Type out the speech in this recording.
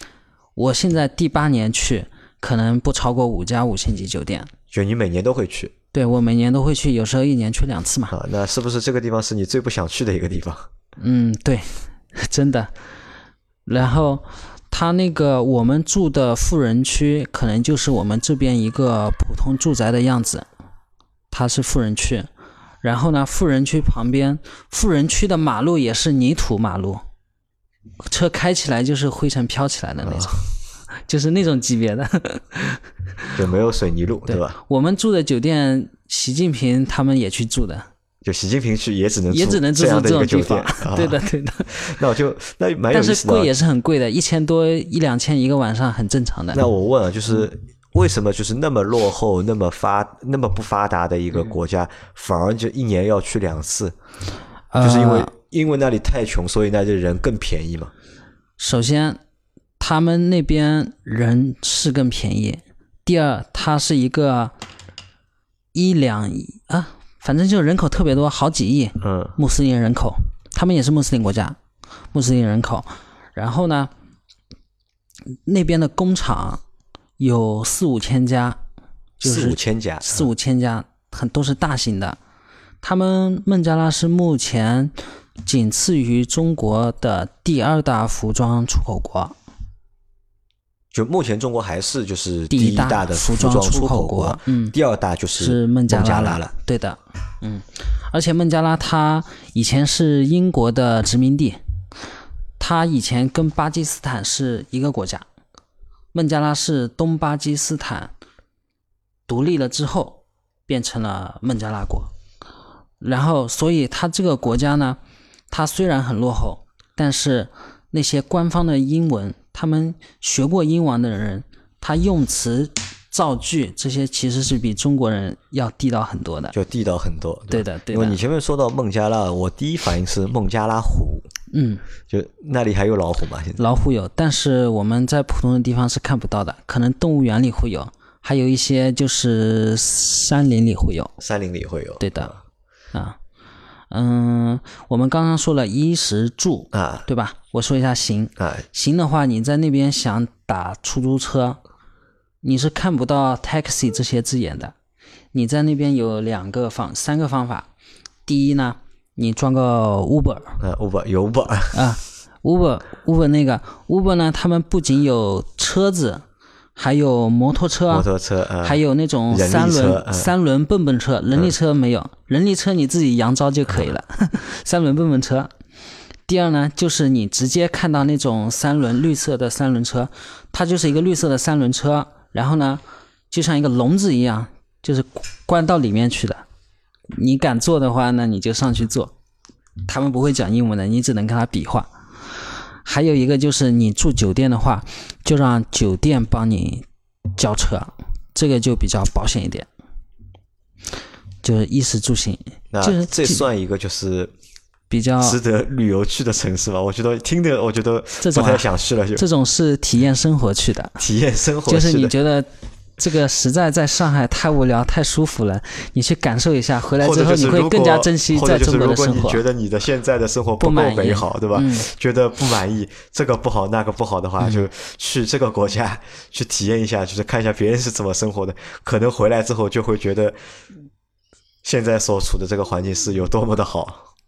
我现在第八年去，可能不超过五家五星级酒店。就你每年都会去，对我每年都会去，有时候一年去两次嘛。啊，那是不是这个地方是你最不想去的一个地方？嗯，对， 真的。然后他那个我们住的富人区，可能就是我们这边一个普通住宅的样子，它是富人区。然后呢，富人区旁边，富人区的马路也是泥土马路，车开起来就是灰尘飘起来的那种，啊 就是那种级别的。 就没有水泥路，对吧？我们住的酒店，习近平他们也去住的，就习近平去也只能也只能住住这样这的一种个酒地店方。。啊 对的，对的。那我就那蛮有但意是思的贵啊。也是很贵的，一千多一两千一个晚上很正常的。那我问啊，就是为什么就是那么落后、那么发、那么不发达的一个国嗯家，反而就一年要去两次？就是因为呃因为那里太穷，所以那里人更便宜嘛。首先，他们那边人是更便宜。第二，它是一个一两亿啊，反正就人口特别多，好几亿嗯穆斯林人口，他们也是穆斯林国家，穆斯林人口。然后呢，那边的工厂有四五千家，就四是五千家，四五千家，很都是大型的。他们孟加拉是目前仅次于中国的第二大服装出口国，就目前中国还是就是第一大的服装出口国，嗯，第二大就是孟孟加拉拉了，。对的，嗯，而且孟加拉它以前是英国的殖民地，它以前跟巴基斯坦是一个国家，孟加拉是东巴基斯坦独立了之后变成了孟加拉国，然后所以它这个国家呢，它虽然很落后，但是那些官方的英文，他们学过英文的人，他用词造句这些其实是比中国人要地道很多的。就地道很多。对吧的，对因为你的，前面说到孟加拉，我第一反应是孟加拉虎，嗯，就那里还有老虎嘛？现在老虎有，但是我们在普通的地方是看不到的，可能动物园里会有，还有一些就是山林里会有。山林里会有。嗯对的，啊，嗯，我们刚刚说了衣食住，啊对吧？我说一下行，啊，行的话，你在那边想打出租车，你是看不到 taxi 这些字眼的。你在那边有两个方三个方法，第一呢，你装个 Uber 呃，Uber 有 Uber 啊，Uber Uber 那个 Uber 呢，他们不仅有车子，还有摩托车啊，摩托车啊，还有那种人力三车轮、嗯三轮蹦蹦车，人力车没有，人力车你自己扬招就可以了，嗯 三轮蹦蹦车。第二呢，就是你直接看到那种三轮绿色的三轮车，它就是一个绿色的三轮车，然后呢，就像一个笼子一样，就是关到里面去的。你敢坐的话，那你就上去坐。他们不会讲英文的，你只能跟他比划。还有一个就是你住酒店的话，就让酒店帮你叫车，这个就比较保险一点。就是衣食住行那就是这这啊算一个就是比较，值得旅游去的城市吧？我觉得听的，我觉得这不种啊太想去了，就这种是体验生活去的，体验生活就是去你的，觉得这个实在在上海太无聊、太舒服了，你去感受一下，回来或之者后就你是会如更果加珍惜或在者就中是国如的果生你活。觉得你的现在的生活够不满意美好，对吧嗯？觉得不满意，这个不好那个不好的话，就去这个国家 去体验一下，就是看一下别人是怎么生活的，可能回来之后就会觉得现在所处的这个环境是有多么的好。